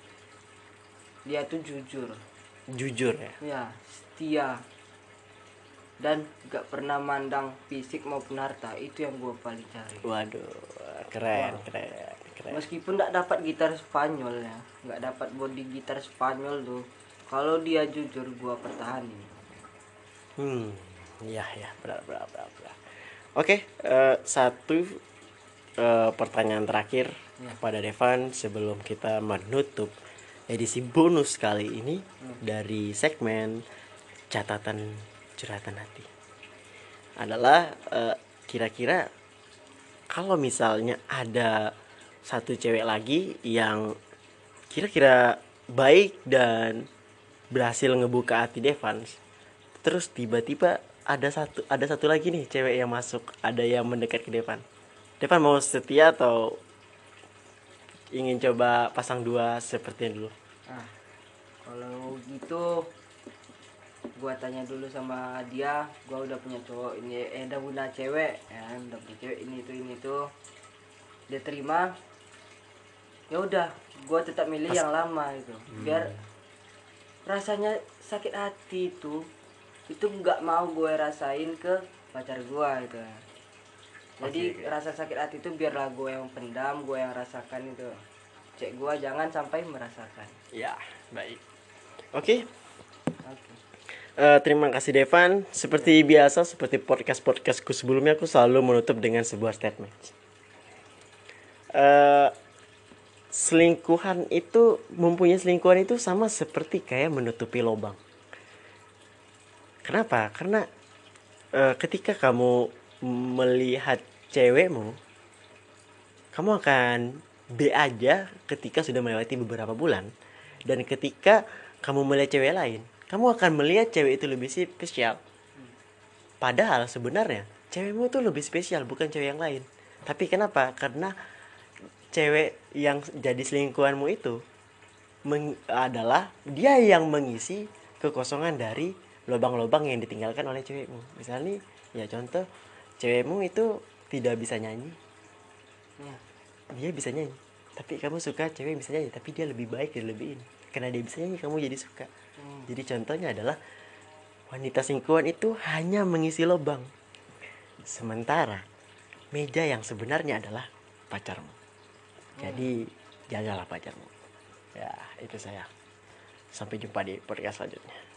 dia tuh jujur, jujur ya ya setia dan gak pernah mandang fisik maupun harta itu yang gue paling cari waduh keren keren keren Meskipun tidak dapat gitar Spanyol ya, nggak dapat body gitar Spanyol tuh. Kalau dia jujur gua pertahanin. hmm iya ya benar benar benar, benar. oke eh, satu eh, pertanyaan terakhir Ya. kepada Devan sebelum kita menutup edisi bonus kali ini dari segmen catatan curhatan hati. Adalah eh, kira-kira kalau misalnya ada satu cewek lagi yang kira-kira baik dan berhasil ngebuka hati Devans terus tiba-tiba ada satu ada satu lagi nih cewek yang masuk ada yang mendekat ke Devan. Devan mau setia atau ingin coba pasang dua seperti yang dulu? Nah, kalau gitu gua tanya dulu sama dia, gua udah punya cowok ini eh udah punya cewek ya, udah punya cewek ini itu ini itu. Dia terima. Ya udah, gua tetap milih yang lama itu. Biar rasanya sakit hati itu itu nggak mau gue rasain ke pacar gua itu jadi oke. rasa sakit hati itu biarlah gue yang pendam gue yang rasakan itu cek gua jangan sampai merasakan ya baik oke oke Eh, terima kasih Devan. Seperti biasa, seperti podcast-podcastku sebelumnya, aku selalu menutup dengan sebuah statement. Eh, selingkuhan itu, mempunyai selingkuhan itu sama seperti kayak menutupi lubang. Kenapa? Karena eh, ketika kamu melihat cewekmu, kamu akan B aja ketika sudah melewati beberapa bulan. Dan ketika kamu melihat cewek lain, kamu akan melihat cewek itu lebih spesial. Padahal sebenarnya cewekmu itu lebih spesial bukan cewek yang lain. Tapi kenapa? Karena cewek yang jadi selingkuhanmu itu meng- adalah dia yang mengisi kekosongan dari lubang-lubang yang ditinggalkan oleh cewekmu. Misalnya, ya contoh, cewekmu itu tidak bisa nyanyi, Ya. dia bisa nyanyi tapi kamu suka cewek yang bisa nyanyi tapi dia lebih baik dan lebih ini karena dia bisa nyanyi kamu jadi suka. Hmm. jadi contohnya adalah wanita selingkuhan itu hanya mengisi lubang. Sementara meja yang sebenarnya adalah pacarmu. Jadi jagalah pacarmu. Ya itu saya. Sampai jumpa di podcast selanjutnya.